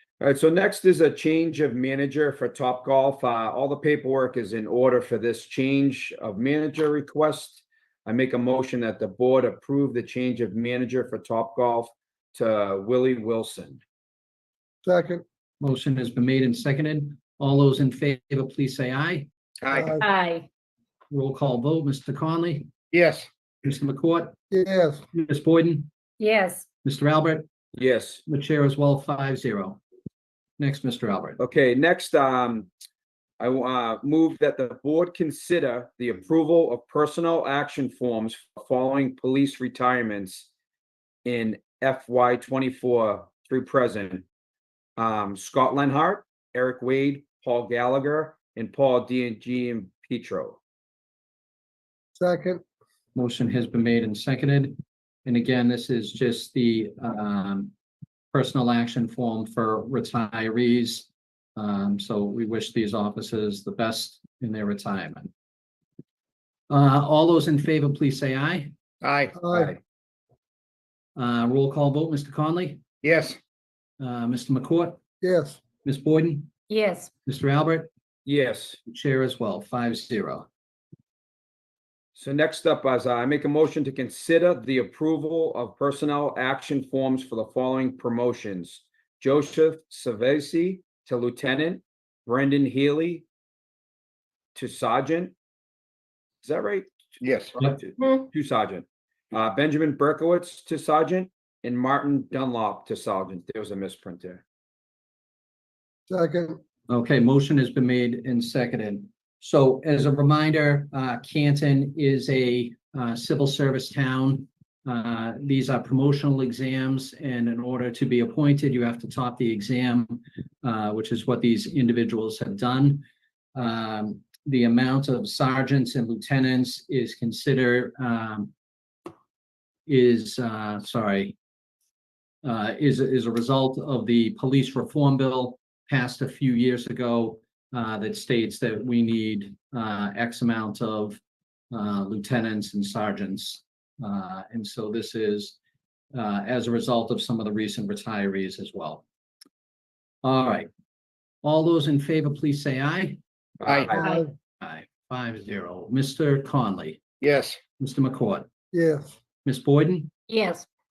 All right, so next is a change of manager for Top Golf. All the paperwork is in order for this change of manager request. I make a motion that the board approve the change of manager for Top Golf to Willie Wilson. Second. Motion has been made and seconded. All those in favor, please say aye. Aye. Aye, Roll call vote, Mr. Conley, Yes. Mr. McCourt, Yes, Ms. Boyden, yes, Mr. Albert, Yes. the chair as well, five zero. Next, Mr. Albert. Okay, next, um, I, uh, move that the board consider the approval of personal action forms following police retirements in FY twenty-four through present. Um, Scott Lenhart, Eric Wade, Paul Gallagher, and Paul D and G and Petro. second. Motion has been made and seconded. And again, this is just the um personal action form for retirees. Um, so we wish these officers the best in their retirement. Uh, all those in favor, please say aye. Aye, Aye. Uh, roll call vote, Mr. Conley, yes, uh, Mr. McCourt, Yes, Ms. Boyden, yes, Mr. Albert, Yes. the chair as well, five zero. So next up is I make a motion to consider the approval of personnel action forms for the following promotions. Joseph Savesi to Lieutenant, Brendan Healy to Sergeant. Is that right? yes, Yep. To to Sergeant. Uh, Benjamin Berkowitz to Sergeant and Martin Dunlop to Sergeant. There was a misprint there. second. Okay, motion has been made and seconded. So as a reminder, uh, Canton is a uh, civil service town. Uh, These are promotional exams, and in order to be appointed, you have to top the exam, uh, which is what these individuals have done. Um, The amount of sergeants and lieutenants is considered um, is, uh, sorry, uh, is, is a result of the police reform bill passed a few years ago uh, that states that we need uh, X amount of uh, lieutenants and sergeants. Uh, And so this is uh, as a result of some of the recent retirees as well. All right. All those in favor, please say aye. Uh, Aye. Aye. Aye, five zero. Mr. Conley, yes, Mr. McCourt, Yes, Ms. Boyden, yes,